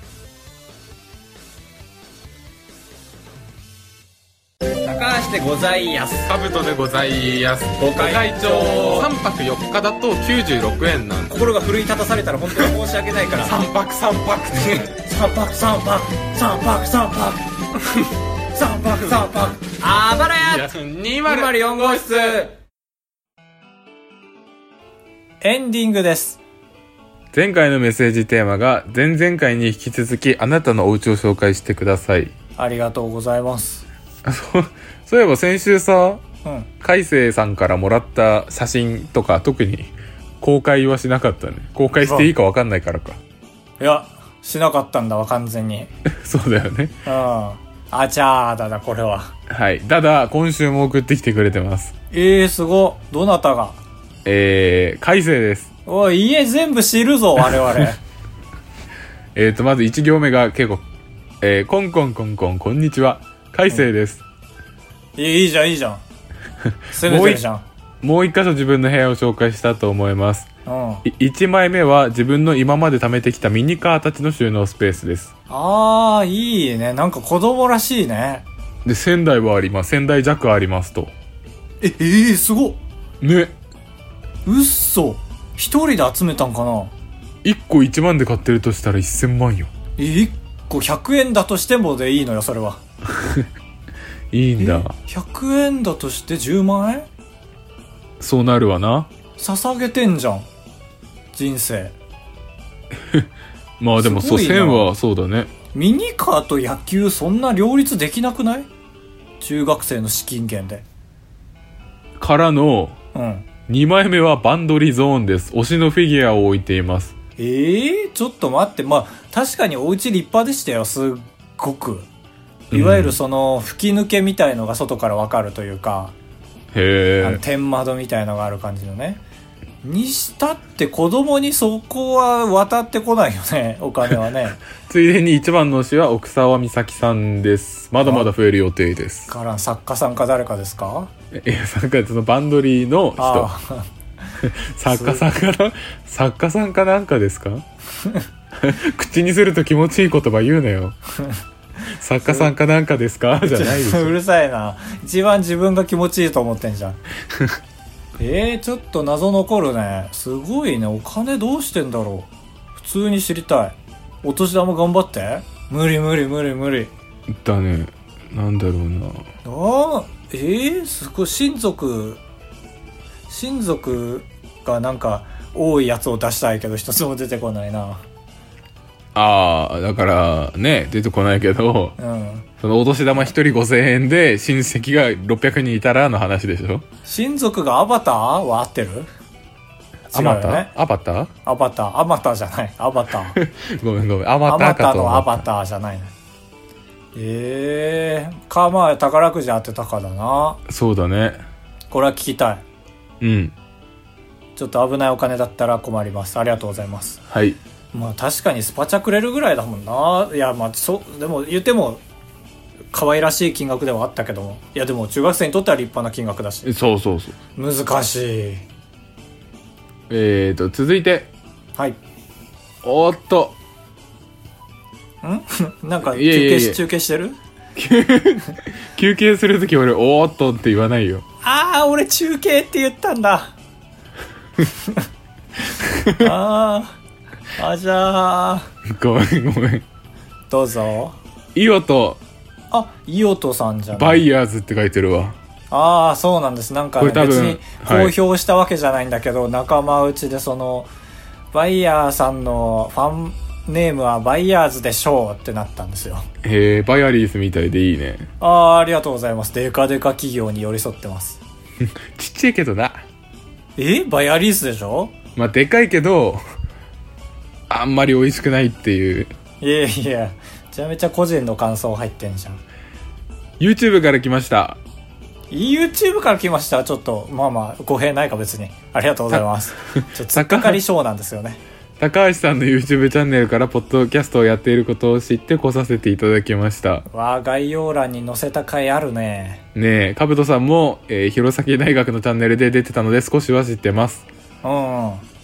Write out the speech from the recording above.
高橋でございやす。カブトでございますご会長3泊4日だと96円なんで心が奮い立たされたら本当に申し訳ないから。 3泊3泊で三泊三泊三泊三泊三泊三泊あばれ204号室エンディングです前回のメッセージテーマが前々回に引き続きあなたのお家を紹介してくださいありがとうございますあそう そういえば先週さうん海星さんからもらった写真とか特に公開はしなかったね公開していいか分かんないからか いやしなかったんだわ完全にうんそうだよねあちゃーだなこれははいただ今週も送ってきてくれてますえー、すごっどなたがえー、海星ですおい家全部知るぞ我 々えー、とまず1行目が結構、えー、コンコンコンコンこんにちは海星です、いいいいじゃんいいじゃん攻めてるじゃんもう1箇所自分の部屋を紹介したと思いますうんあ1枚目は自分の今まで貯めてきたミニカーたちの収納スペースですあーいいねなんか子供らしいねで仙台はあります仙台弱ありますとええー、すごっねうっそ一人で集めたんかな1個1万で買ってるとしたら1000万よえ1個100円だとしてもでいいのよそれはいいんだ100円だとして10万円そうなるわな捧げてんじゃん人生まあでもすそごういな1000はそうだねミニカーと野球そんな両立できなくない中学生の資金源でからのうん2枚目はバンドリゾーンです推しのフィギュアを置いていますええー、ちょっと待ってまあ確かにお家立派でしたよすっごくいわゆるその吹き抜けみたいのが外からわかるというか、あのへえ天窓みたいのがある感じのねにしたって子供にそこは渡ってこないよね お金はねついでに1番の推しは奥沢美咲さんですまだまだ増える予定ですからん作家さんか誰かですかいやなんかそのバンドリーの人ああ作家さんかな作家さんかなんかです か口にすると気持ちいい言葉言うな よ作家さんかなんかです かじゃないでしょ うるさいな一番自分が気持ちいいと思ってんじゃん えー、ちょっと謎残るねすごいねお金どうしてんだろう普通に知りたいお年玉頑張って無理無理無理無理だねなんだろうなああえー、すごい親族親族がなんか多いやつを出したいけど一つも出てこないなああだからね出てこないけど うんそそのお年玉1人5000円で親戚が600人いたらの話でしょ親族がアバターは合ってるアバタ違うよーねアバターアバターアバターじゃないアバターごめんごめん。アアバターバタかーと思のった。アバターじゃないのええかまあ宝くじ当てたかだなそうだね。これは聞きたいうん。ちょっと危ないお金だったら困りますありがとうございますはい。まあ確かにスパチャくれるぐらいだもんないやまあそうでも言っても可愛らしい金額ではあったけどもいやでも中学生にとっては立派な金額だしそうそうそう。難しいえーと、続いて。はいんおーっと。なんか休いえいえ憩いえし中継してる休憩するとき俺、おーっとって言わないよ。 ああ俺中継って言ったんだあーあじゃあごめんごめん。どうぞイオとあイオトさんじゃなバいイヤーズって書いてるわ。ああそうなんですなんか、ね、これ多別分に公はい表したわけじゃないんだけど、仲間内でそのバイヤーさんのファンネームはバイヤーズでしょうってなったんですよへえ、バイアリースみたいでいいね。ああありがとうございますデカデカ企業に寄り添ってますちっちゃいけどな。えバイアリースでしょまあ、でかいけど、あんまり美味しくないっていう。いやいやめちゃめちゃ個人の感想入ってんじゃん YouTube から来ました。 YouTube から来ましたちょっとまあまあ語弊ないか別にありがとうござい ますちょっと突っかかり賞なんですよね高橋さんの YouTube チャンネルからポッドキャストをやっていることを知って来させていただきました。わあ概要欄に載せた回あるねねえ、かぶとさんも、えー、弘前大学のチャンネルで出てたので少しは知ってます。うんうん